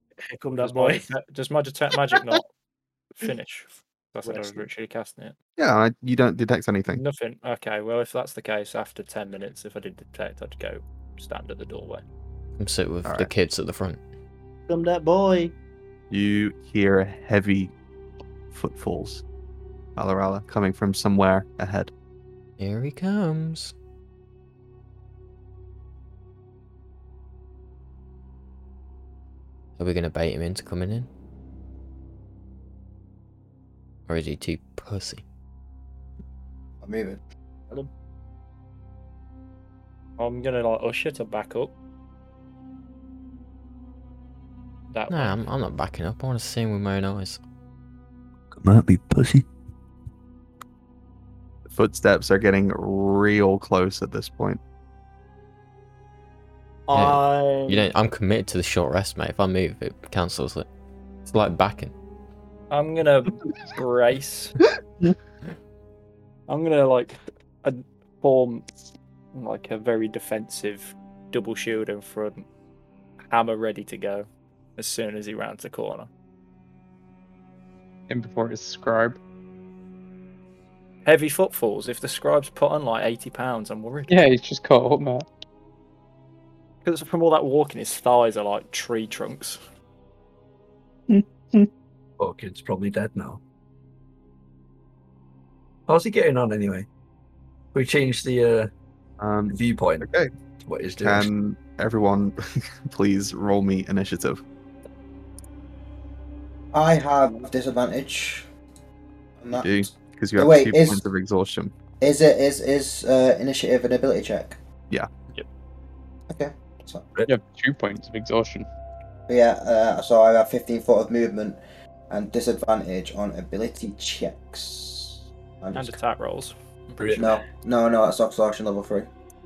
Here come Does that my, boy. atta- does my detect magic not finish? That's what I was Wrestling. literally casting it. Yeah, I, you don't detect anything. Nothing. Okay, well, if that's the case, after 10 minutes, if I did detect, I'd go stand at the doorway. I'm sit with the Alright. kids at the front. Come that boy. You hear heavy footfalls, Alarala, coming from somewhere ahead. Here he comes. Are we gonna bait him into coming in? Or is he too pussy? I'm moving. I'm going to like usher to back up. That Nah, I'm, I'm not backing up. I want to see him with my own eyes. Come at me, pussy. The footsteps are getting real close at this point. I. You know, I'm committed to the short rest, mate. If I move, it cancels it. It's like backing. I'm gonna brace. I'm gonna like a, form like a very defensive double shield in front, hammer ready to go as soon as he rounds the corner. And before his scribe. Heavy footfalls. If the scribe's put on like 80 pounds, I'm worried. Yeah, he's just caught up, mate. Because from all that walking, his thighs are like tree trunks. Oh, kid's probably dead now. How's he getting on anyway? We changed the uh, Um, viewpoint. Okay. Um, to What he's doing? can everyone please roll me initiative? I have disadvantage. And You that do, is because you have Wait, two is- points of exhaustion. it is is uh, initiative an ability check? Yeah. Yep. Okay. So You have two points of exhaustion. but yeah, uh, so I have fifteen foot of movement and disadvantage on ability checks. I'm And just- attack rolls. Brilliant. No, no, no, that's exhaustion level three.